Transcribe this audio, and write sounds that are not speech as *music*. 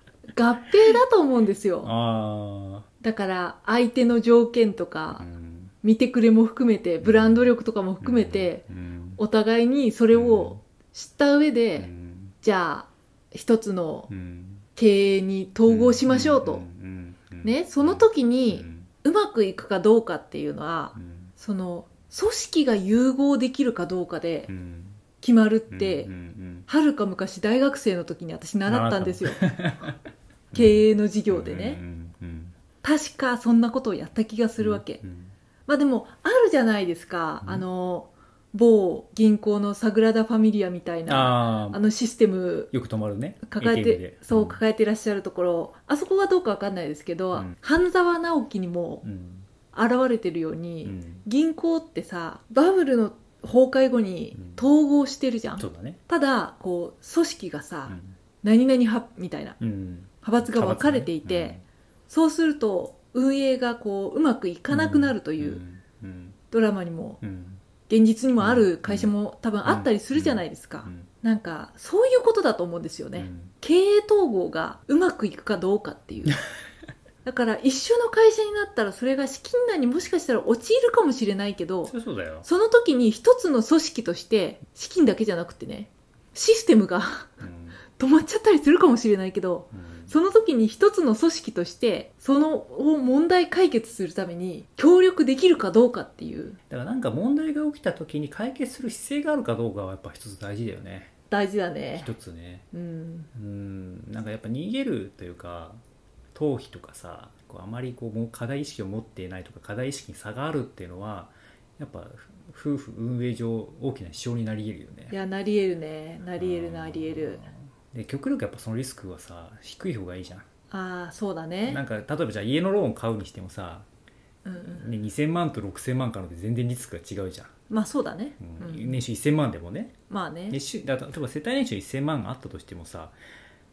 併だと思うんですよあだから相手の条件とあ、かん、見てくれも含めてブランド力とかも含めてうんお互いにそれを知った上で、うんじゃあ一つのうん経営に統合しましょうと、んうんうんね、その時うにんうまくいくかどうかっていうのはうんその組織が融合できるかどうかでうん決まるっうんてうんうんはるか昔大学生の時に私習ったんですよん経営の授業でねうんうん確かそんなことをやった気がするわけ、うんまあでもあるじゃないですか、うんあの某銀行のサグラダ・ファミリアみたいなあああのシステムよく泊まるね抱え ATM てでそううん抱えてらっしゃるところあそこはどうかわかんないですけど、うん半沢直樹にもうん現れてるように、うん銀行ってさバブルの崩壊後にうん統合してるじゃん、そうだねただこう組織がさ、うん何々派みたいなうん派閥が分かれていて、そうすると運営がこううまくいかなくなるという、うんドラマにもうんうん現実にもある会社も多分あったりするじゃないですか、うんなんかそういうことだと思うんですよね、うん経営統合がうまくいくかどうか *laughs* っていうだから一緒の会社になったらそれが資金難にもしかしたら陥るかもしれないけどそりゃそうだよ、その時に一つの組織として資金だけじゃなくてねシステムが *laughs* うん止まっちゃったりするかもしれないけどうんその時に一つの組織としてそのを問題解決するために協力できるかどうかっていうだからなんか問題が起きた時に解決する姿勢があるかどうかはやっぱ一つ大事だよね大事だね一つねうんうんなんかやっぱ逃げるというか逃避とかさこうあまりこうもう課題意識を持っていないとか課題意識に差があるっていうのはやっぱ夫婦運営上大きな支障になり得るよねいやなり得るねなり得るなり得るで極力やっぱそのリスクはさ低い方がいいじゃんああそうだねなんか例えばじゃあ家のローン買うにしてもさ、うんうん、ね、2000万と6000万からので全然リスクが違うじゃん、まあそうだね、うんうん年収1000万でもねまあね年収だから例えば世帯年収1000万があったとしてもさ、